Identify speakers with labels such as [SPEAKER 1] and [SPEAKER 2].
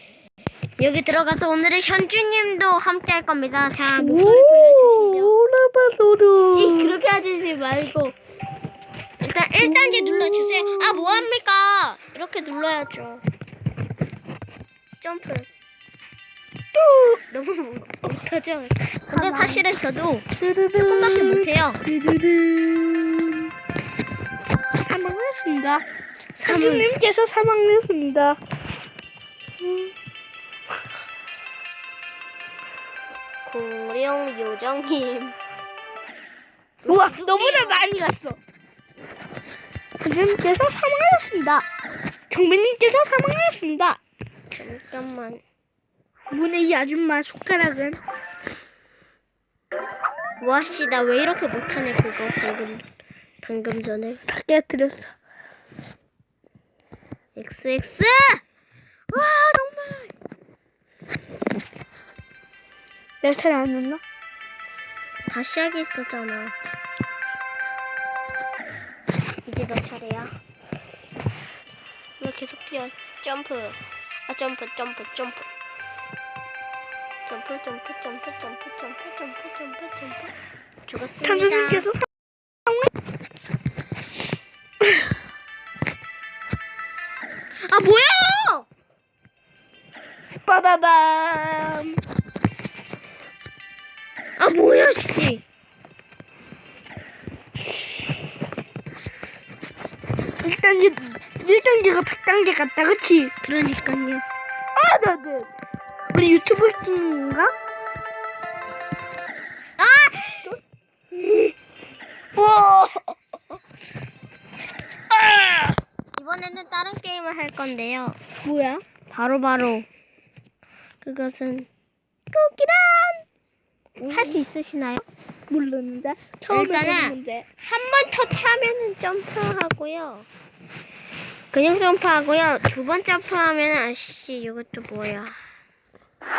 [SPEAKER 1] 여기 들어가서 오늘은 현주님도 함께 할 겁니다. 자, 목소리 들려주시죠.
[SPEAKER 2] 오라바도루.
[SPEAKER 1] 씨, 그렇게 하지 말고. 일단 1단계 눌러주세요. 아, 뭐합니까? 이렇게 눌러야죠. 점프. 너무 못하죠? 근데 사실은 저도 조금밖에 못해요.
[SPEAKER 2] 사망하였습니다. 사주님께서 사망하였습니다.
[SPEAKER 1] 공룡 요정님.
[SPEAKER 2] 우와, 너무나 많이 갔어. 사주님께서 사망하였습니다. 경민님께서 사망하였습니다.
[SPEAKER 1] 잠깐만.
[SPEAKER 2] 문의 이 아줌마 손가락은
[SPEAKER 1] 와씨, 나 왜 이렇게 못하네, 그거, 방금. 방금 전에.
[SPEAKER 2] 다 깨뜨렸어.
[SPEAKER 1] XX! 와, 정말!
[SPEAKER 2] 내 차례 안 났나?
[SPEAKER 1] 다시 하기 있었잖아. 이제 너 차례야. 왜 계속 뛰어? 점프. 아, 점프, 점프, 점프. 점프, 점프, 점프, 점프, 점프, 점프, 점프, 점프. 죽었습니다.
[SPEAKER 2] 빠바밤.
[SPEAKER 1] 아, 뭐야, 씨.
[SPEAKER 2] 1단계, 1단계가 100단계 같다, 그치?
[SPEAKER 1] 그러니까요.
[SPEAKER 2] 아, 나, 네. 우리 유튜브 중인가?
[SPEAKER 1] 아!
[SPEAKER 2] 우와!
[SPEAKER 1] 이번에는 다른 게임을 할 건데요.
[SPEAKER 2] 뭐야?
[SPEAKER 1] 바로바로 그것은 쿠키란 할 수 있으시나요?
[SPEAKER 2] 모르는데? 처음
[SPEAKER 1] 일단은-. 한 번 터치하면은 점프하고요. 그냥 점프하고요. 두 번 점프하면 아씨 이것도 뭐야?